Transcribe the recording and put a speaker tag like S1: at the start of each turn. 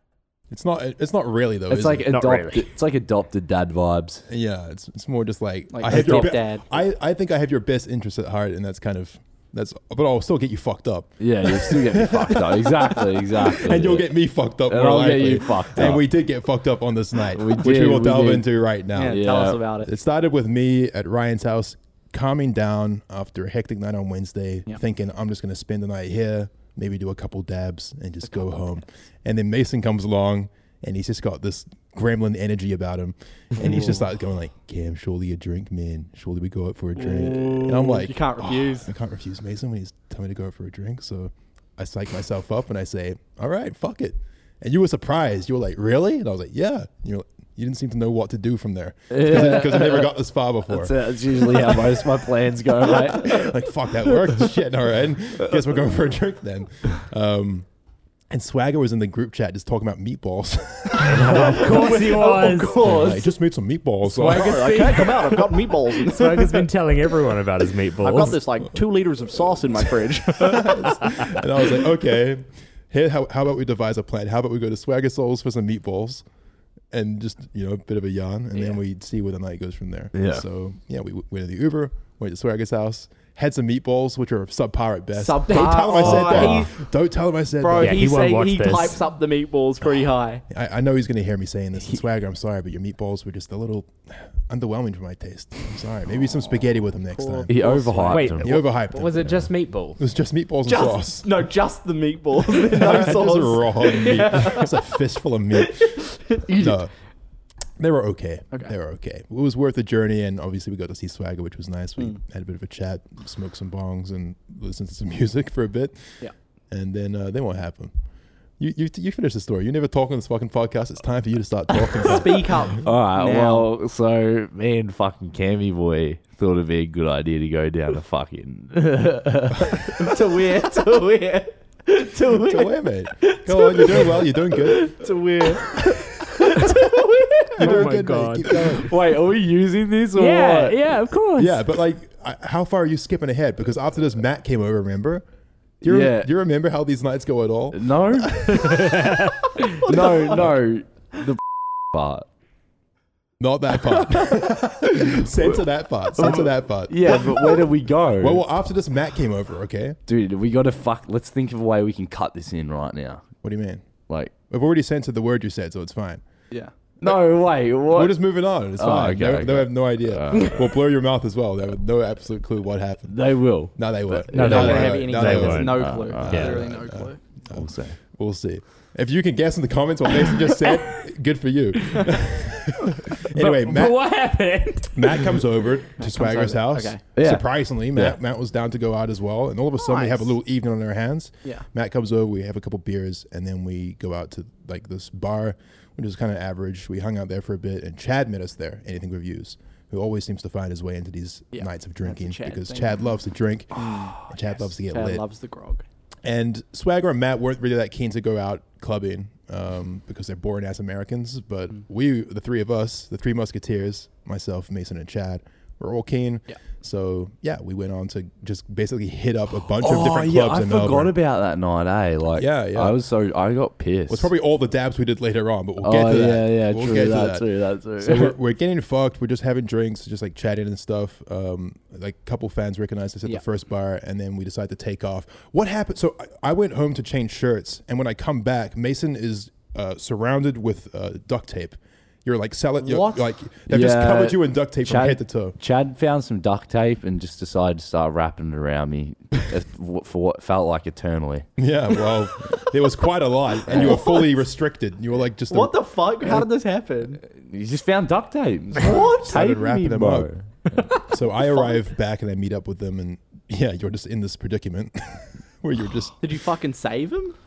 S1: It's not it's not really though.
S2: it's
S1: Oh, is
S2: like
S1: it?
S3: Not
S2: adopted,
S3: really.
S2: it's like adopted dad vibes.
S1: Yeah, it's it's more just like,
S4: Like
S1: I have your be-
S4: stepdad.
S1: I, I think I have your best interest at heart and that's kind of that's but I'll still get you fucked up.
S2: Yeah, you'll still get me fucked up. Exactly, exactly.
S1: and you'll
S2: yeah.
S1: get me fucked up.
S2: And
S1: more
S2: I'll get
S1: likely.
S2: you fucked
S1: And
S2: up.
S1: we did get fucked up on this night,
S2: We
S1: which we
S2: did,
S1: will
S2: we
S1: delve
S2: did.
S1: into right now.
S4: Yeah,
S2: Yeah.
S4: Tell us about it.
S1: It started with me at Ryan's house, calming down after a hectic night on Wednesday,
S4: Yeah.
S1: thinking I'm just going to spend the night here. maybe do a couple dabs and just go home. And then Mason comes along and he's just got this gremlin energy about him. And he's just like going like, Cam, surely a drink, man. Surely we go out for a drink. and I'm like, "Oh,
S4: you can't refuse.
S1: I can't refuse Mason when he's telling me to go out for a drink. So I psych myself up and I say, all right, fuck it. And you were surprised. You were like, really? And I was like, yeah. And you're like, you didn't seem to know what to do from there because I never got this far before.
S2: That's, it. That's usually how most of my plans go, mate.
S1: like fuck that worked shit all right guess we're going for a drink then um and swagger was in the group chat just talking about meatballs
S3: Of course he was.
S4: Of course.
S1: i just made some meatballs
S3: Swagger's
S4: I
S3: been,
S4: can't come out. I've got meatballs.
S3: Swagger's been telling everyone about his meatballs.
S4: I've got this like two liters of sauce in my fridge.
S1: and i was like okay here how, how about we devise a plan how about we go to swagger souls for some meatballs and just you know a bit of a yarn and then we see where the night goes from there
S2: Yeah.
S1: so yeah we w- went to the uber went to swagger's house had some meatballs, which are subpar at best.
S4: Subpar.
S1: Don't tell him I said
S4: Oh,
S1: that. Don't tell him I said
S4: Bro,
S1: that.
S3: Yeah,
S4: he,
S3: he won't
S4: say-
S3: watch
S4: he
S3: this.
S4: types up the meatballs pretty high.
S1: I, I know he's going to hear me saying this. And swagger, I'm sorry, but your meatballs were just a little underwhelming for my taste. I'm sorry. Maybe some spaghetti with them next time.
S2: He overhyped
S3: Wait,
S2: him.
S1: You overhyped
S3: was
S1: it.
S3: it just
S1: It
S3: meatballs?
S1: was just meatballs and
S4: Just
S1: sauce.
S4: no, just the meatballs. no
S1: Just
S4: sauce.
S1: raw meat. It's a fistful of meat. no. They were okay.
S4: Okay.
S1: They were okay. It was worth the journey, and obviously we got to see Swagger, which was nice. We had a bit of a chat, smoked some bongs, and listened to some music for a bit.
S4: Yeah.
S1: And then uh, then what happened? You you you finish the story. You never talk on this fucking podcast. It's time for you to start talking.
S4: Speak up.
S2: All right.
S4: Now.
S2: Well, so me and fucking Cammy boy thought it'd be a good idea to go down to fucking
S4: to where? To where? To
S1: So
S4: where?
S1: wait, mate. Go on, you're doing well. You're doing good.
S4: To where?
S1: You're
S3: Oh
S1: doing
S3: my
S1: good,
S3: God.
S1: mate. Keep going.
S2: Wait, are we using this or
S3: Yeah,
S2: what?
S3: yeah, of course.
S1: Yeah, but like, I, how far are you skipping ahead? Because after this, Matt came over. Remember? Do you,
S2: Yeah.
S1: do you remember how these nights go at all?
S2: No. no, no. The part.
S1: Not that part. Censor that part. Censor that part.
S2: Yeah, but where do we go?
S1: Well, well, after this, Matt came over. Okay.
S2: Dude, we gotta fuck. Let's think of a way we can cut this in right now.
S1: What do you mean?
S2: Like,
S1: I've already censored the word you said, so it's fine.
S4: Yeah.
S2: no, wait, what?
S1: We're just moving on. It's
S2: Oh,
S1: fine.
S2: okay,
S1: they,
S2: okay. Uh.
S1: they have no idea. we'll blur your mouth as well. They have no absolute clue what happened.
S2: they will.
S1: No, they won't.
S3: No, they
S4: Not
S3: won't.
S4: gonna have
S1: won't.
S4: any
S1: No,
S4: clue.
S1: they
S3: clues.
S1: won't.
S4: No clue.
S2: uh,
S4: Literally
S1: uh,
S4: no
S1: uh,
S4: clue.
S2: Also.
S1: We'll see. If you can guess in the comments what Mason just said, good for you. anyway,
S3: But
S1: Matt,
S3: what happened?
S1: Matt comes over to Swagger's
S4: over,
S1: house.
S4: okay.
S2: Yeah.
S1: Surprisingly, Matt,
S2: Yeah.
S1: Matt was down to go out as well. And all of a sudden, we have a
S4: Nice.
S1: little evening on our hands.
S4: Yeah.
S1: Matt comes over, we have a couple beers, and then we go out to like this bar, which is kind of average. We hung out there for a bit, and Chad met us there, Anything Reviews, who always seems to find his way into these
S4: Yeah.
S1: nights of
S4: That's a
S1: drinking
S4: Chad
S1: because
S4: thing.
S1: Chad loves to drink. and Chad loves to get
S4: Chad
S1: lit.
S4: loves the grog.
S1: And Swagger and Matt weren't really that keen to go out clubbing um, because they're boring ass Americans. But
S2: Hmm.
S1: we, the three of us, the three Musketeers, myself, Mason, and Chad, were all keen.
S4: Yeah.
S1: So yeah, we went on to just basically hit up a bunch of
S2: Oh,
S1: different
S2: yeah,
S1: clubs
S2: I
S1: in
S2: forgot
S1: Melbourne.
S2: about that night, eh? Like,
S1: Yeah, yeah.
S2: I was so, I got pissed.
S1: It's probably all the dabs we did later on, but we'll
S2: oh,
S1: get to
S2: yeah,
S1: that.
S2: yeah,
S1: we'll
S2: true,
S1: get to
S2: that,
S1: that.
S2: true, that, true.
S1: So we're, we're getting fucked. We're just having drinks, just like chatting and stuff. Um, like a couple fans recognized us at
S4: Yeah.
S1: the first bar, and then we decide to take off. What happened? So I, I went home to change shirts, and when I come back, Mason is uh, surrounded with uh, duct tape. You're like selling. You're,
S4: What?
S1: Like they've just
S2: Yeah.
S1: covered you in duct tape from
S2: Chad-
S1: head to toe.
S2: Chad found some duct tape and just decided to start wrapping it around me as- wh- for what felt like eternally.
S1: Yeah, well, there was quite a lot, and you were fully restricted. You were like just
S4: What
S1: a,
S4: the fuck? How did this happen?
S2: He just found duct tape.
S4: What?
S1: Started
S2: Taping
S1: wrapping
S2: me,
S1: them
S2: bro.
S1: up. so I arrive back and I meet up with them, and yeah, you're just in this predicament where you're just
S4: Did you fucking save him?